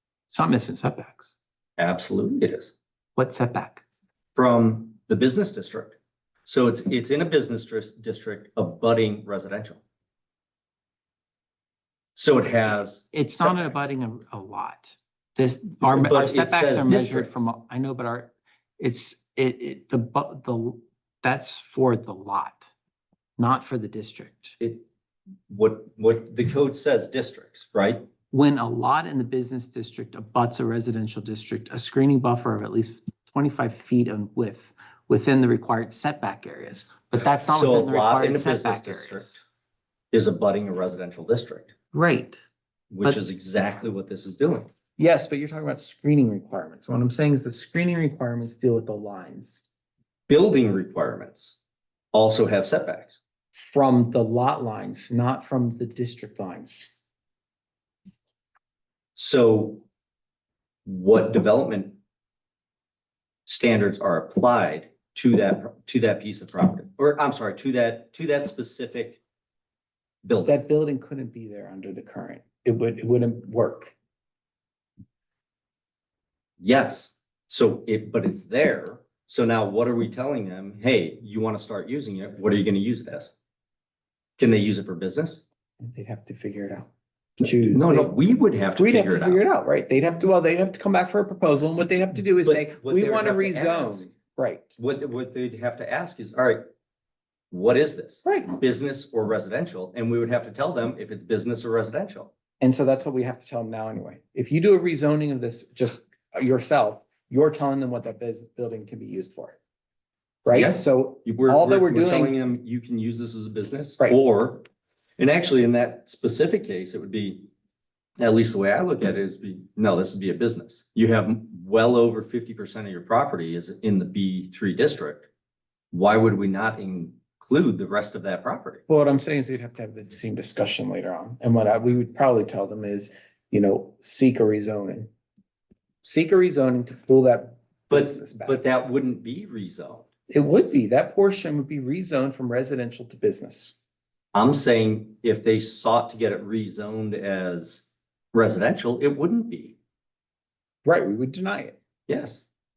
It's not missing setbacks. Absolutely it is, What setback? from the business district. So it's, it's in a business dris- district abutting residential. So it has, It's not an Setbacks. abutting a, a lot. This, our, But our it setbacks says are measured districts. from, I know, but our, it's, it, it, the, bu- the, that's for the lot, not for the district. it, what, what the code says districts, right? When a lot in the business district abuts a residential district, a screening buffer of at least twenty-five feet in width within the required setback areas, but that's not So a within the lot in required the business setback areas. district is abutting a residential district, Right. which But- is exactly what this is doing. Yes, but you're talking about screening requirements. What I'm saying is the screening requirements deal with the lines Building requirements also have setbacks. from the lot lines, not from the district lines. So what development standards are applied to that, to that piece of property? Or I'm sorry, to that, to that specific building? That building couldn't be there under the current. It would, it wouldn't work. Yes, so it, but it's there. So now what are we telling them? Hey, you want to start using it, what are you going to use it as? Can they use it for business? They'd have to figure it out. Choose- No, no, we would have to We'd have figure to it figure out. it out, right? They'd have to, well, they'd have to come back for a proposal and what they'd have to do is But say, what we they would want to have to ask- rezone. Right, What, what they'd have to ask is, all right, what is this? right. business or residential, and we would have to tell them if it's business or residential. And so that's what we have to tell them now anyway. If you do a rezoning of this just yourself, you're telling them what that bus- building can be used for. Right? Yes. So You- We're, All that we're we're we're doing- telling them, you can use this as a business, Right. or, and actually, in that specific case, it would be, at least the way I look at it is be, no, this would be a business. You have well over fifty percent of your property is in the B three district. Why would we not include the rest of that property? Well, what I'm saying is you'd have to have the same discussion later on. And what I, we would probably tell them is, you know, seek a rezoning. Seek a rezoning to pull that But, business back. but that wouldn't be rezoned. It would be, that portion would be rezoned from residential to business. I'm saying if they sought to get it rezoned as residential, it wouldn't be. Right, we would deny it, Yes.